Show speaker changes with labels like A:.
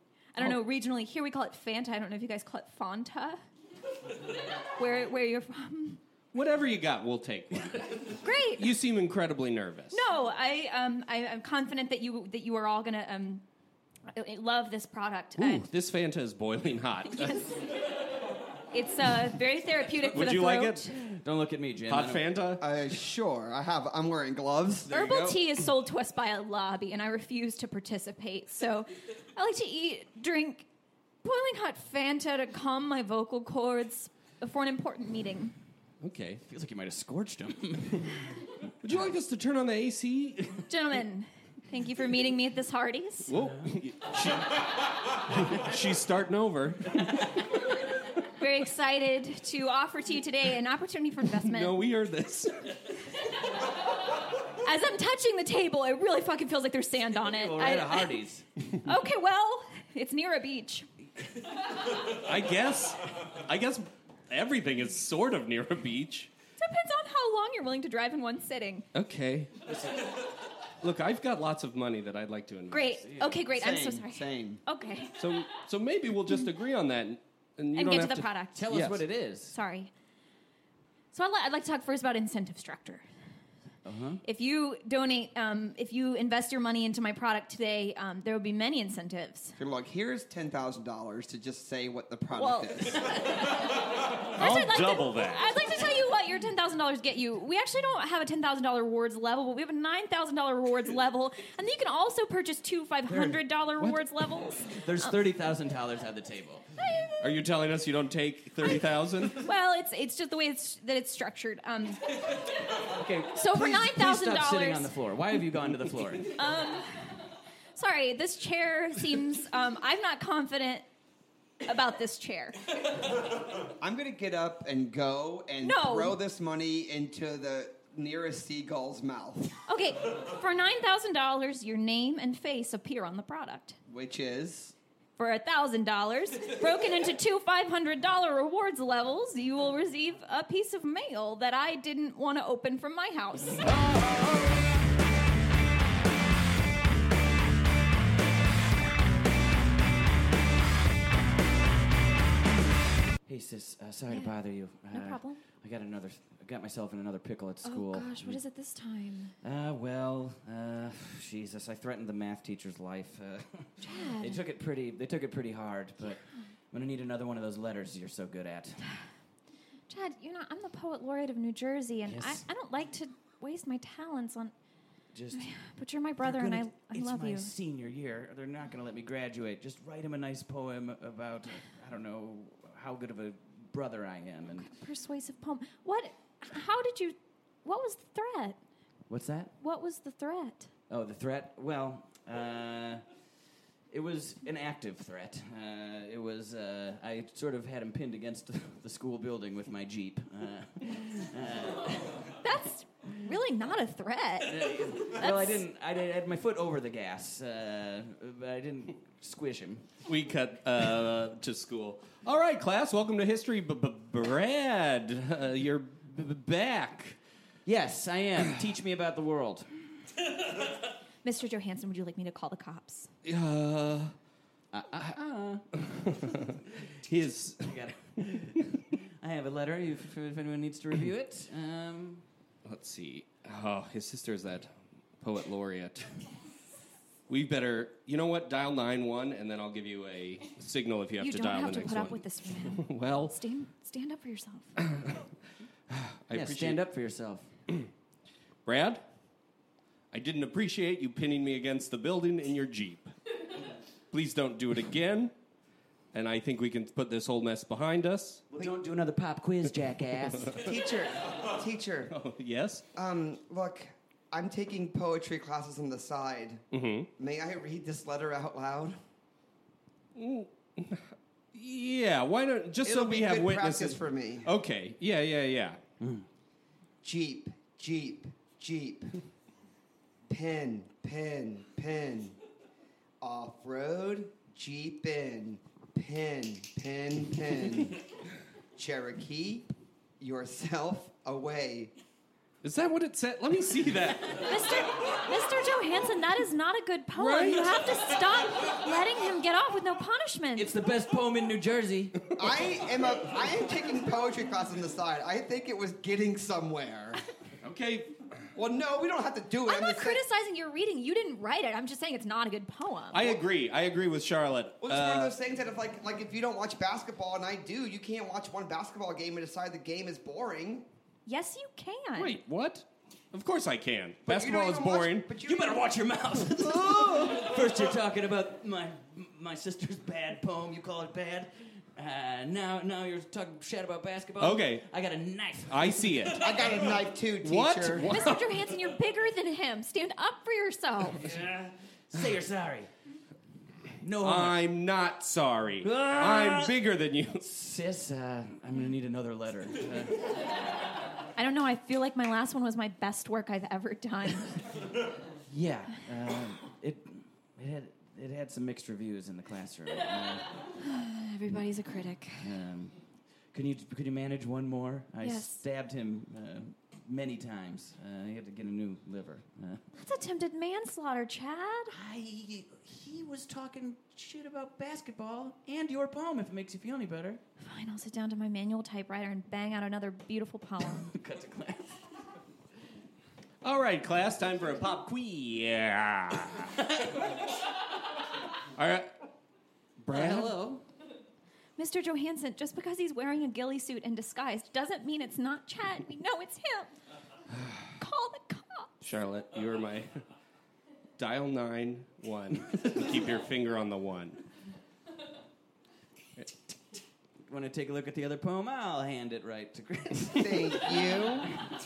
A: I
B: Oh.
A: don't know. Regionally, here we call it Fanta. I don't know if you guys call it Fanta. where where you're from?
B: Whatever you got, we'll take. one.
A: Great.
B: You seem incredibly nervous.
A: No, I um I, I'm confident that you that you are all gonna um uh, love this product. Uh,
B: Ooh,
A: and
B: this Fanta is boiling hot.
A: It's uh, very therapeutic for
B: Would
A: the
B: you
A: throat.
B: like it?
C: Don't look at me, Jim.
B: Hot
C: I don't-
B: Fanta?
D: Uh, sure. I have. I'm wearing gloves. There you
A: Herbal
D: go.
A: tea is sold to us by a lobby, and I refuse to participate. So I like to eat, drink boiling hot Fanta to calm my vocal cords before an important meeting.
B: Okay.
C: Feels like you might have scorched him.
B: Would you like us to turn on the AC?
A: Gentlemen, thank you for meeting me at this Hardee's.
B: Whoa. she, she's starting over.
A: Very excited to offer to you today an opportunity for investment.
B: No, we heard this.
A: As I'm touching the table, it really fucking feels like there's sand on it.
C: Well,
A: I-
C: we're at a Hardee's.
A: Okay, well, it's near a beach.
B: I guess. I guess everything is sort of near a beach.
A: Depends on how long you're willing to drive in one sitting.
B: Okay. Look, I've got lots of money that I'd like to invest.
A: Great. Okay, great. I'm so
C: Same,
A: sorry.
C: Same.
A: Okay.
B: So, so maybe we'll just agree on that, and, and you
A: And
B: don't
A: get to
B: have
A: the product.
C: Tell
B: Yes.
C: us what it is.
A: sorry. So I'd, li- I'd like to talk first about incentive structure.
B: Uh-huh.
A: If you donate, um, if you invest your money into my product today, um, there will be many incentives.
D: You're like, here's ten thousand dollars to just say what the product
A: Well-
D: is.
A: First,
B: I'll
A: I'd like to-
B: Oh, double that.
A: I'd like to tell you what your ten thousand dollars get you. We actually don't have a ten thousand dollar rewards level, but we have a nine thousand dollar rewards level, and you can also purchase two five hundred dollar rewards levels.
C: There's thirty thousand dollars at the table.
B: Are you telling us you don't take thirty thousand?
A: Well, it's it's just the way it's that it's structured. Um,
C: Okay.
A: So for
C: please- please stop sitting
A: $9,000
C: on the floor. Why have you gone to the floor?
A: sorry, this chair seems. Um, I'm not confident about this chair.
D: I'm gonna get up and go and
A: No.
D: throw this money into the nearest seagull's mouth,
A: Okay, for nine thousand dollars, your name and face appear on the product.
D: which is
A: For thousand dollars, broken into two five hundred dollar rewards levels, you will receive a piece of mail that I didn't want to open from my house.
C: hey sis, uh, sorry to bother you. Uh,
A: No problem.
C: I got another. I got myself in another pickle at school.
A: Oh gosh, what is it this time?
C: Uh, well, uh, Jesus, I threatened the math teacher's life. Uh, they took it pretty. They took it pretty hard, but. I'm gonna need another one of those letters you're so good at.
A: Chad, you know I'm the poet laureate of New Jersey, and
C: Yes.
A: I, I don't like to waste my talents on.
C: Just
A: But you're my brother,
C: They're
A: and I,
C: gonna-
A: I
C: it's
A: love
C: my
A: you.
C: senior year. They're not going to let me graduate. Just write him a nice poem about uh, I don't know how good of a brother I am. And
A: Persuasive poem. What? How did you? What was the threat?
C: what's that?
A: What was the threat?
C: Oh, the threat. Well, uh, It was an active threat. Uh, it was uh, I sort of had him pinned against the school building with my jeep. Uh,
A: That's really not a threat.
C: well, I didn't. I did, I had my foot over the gas, uh, but I didn't squish him.
B: We cut uh, to school. All right, class, welcome to history. B- b- Brad, uh, you're b- b- back.
C: Yes, I am. Teach me about the world.
A: Mr. Johansson, would you like me to call the cops?
B: Uh, his
C: I got it. I have a letter if, if anyone needs to review it. Um,
B: let's see. Oh, his sister's that poet laureate. We better, you know what? Dial nine one, and then I'll give you a signal if you have
A: you
B: to
A: don't
B: dial
A: have
B: the
A: to
B: next
A: put
B: one.
A: up with this man.
B: well,
A: Stand, stand up for yourself.
B: I
C: yeah,
B: appreciate
C: stand up for yourself.
B: Brad, I didn't appreciate you pinning me against the building in your Jeep. Please don't do it again. And I think we can put this whole mess behind us.
C: Well, don't do another pop quiz, jackass.
D: teacher, teacher.
B: Oh, yes?
D: Um, look, I'm taking poetry classes on the side. Mm-hmm. May I read this letter out loud?
B: Yeah, why don't, just
D: It'll
B: so
D: be
B: we have
D: good
B: witnesses.
D: practice for me.
B: Okay, yeah, yeah, yeah.
D: Jeep, Jeep, Jeep. Pin, pin, pin. Off road, Jeep in. Pin, pin, pin. Cherokee, yourself away.
B: Is that what it said? Let me see that.
A: Mr. Mr. Johansson, that is not a good poem.
B: Right?
A: You have to stop letting him get off with no punishment.
C: it's the best poem in New Jersey.
D: I am a I am taking poetry class on the side. I think it was getting somewhere.
B: okay,
D: Well, no, we don't have to do it.
A: I'm not
D: just saying-
A: criticizing your reading. You didn't write it. I'm just saying it's not a good poem.
B: I agree. I agree with Charlotte.
D: Well, it's one
B: Uh,
D: of those things that if like like if you don't watch basketball and I do, you can't watch one basketball game and decide the game is boring.
A: yes, you can.
B: Uh, wait, what? Of course I can.
D: But you don't
B: Basketball is
D: even watch-
B: boring.
D: but you,
C: You
D: don't
C: better
D: even-
C: watch your mouth. First, you're talking about my my sister's bad poem. You call it bad. Uh, now, now you're talking shit about basketball.
B: Okay.
C: I got a knife.
B: I see it.
D: I got a knife too, teacher.
B: What?
A: Mr. Johansson, you're bigger than him. Stand up for yourself.
C: Say you're sorry. No
B: Oh Uh,
C: harm.
B: I'm not sorry.
C: Ah.
B: I'm bigger than you.
C: Sis, uh, I'm gonna need another letter. Uh,
A: I don't know. I feel like my last one was my best work I've ever done.
C: yeah, uh, it it had it had some mixed reviews in the classroom. Uh,
A: Everybody's a critic.
C: um, can you could you manage one more? I
A: Yes.
C: stabbed him uh, many times. Uh, he had to get a new liver. Uh,
A: That's attempted manslaughter, Chad.
C: I, he was talking shit about basketball and your poem, if it makes you feel any better.
A: Fine, I'll sit down to my manual typewriter and bang out another beautiful poem.
C: Cut to class.
B: All right, class, time for a pop quiz. Yeah. All right. Brad?
C: Uh, hello.
A: Mr. Johansson, just because he's wearing a ghillie suit and disguised doesn't mean it's not Chad. We know it's him. Call the cops.
B: Charlotte, you are my dial 9 1. Keep your finger on the 1.
C: Want to take a look at the other poem? I'll hand it right to Chris.
D: Thank you.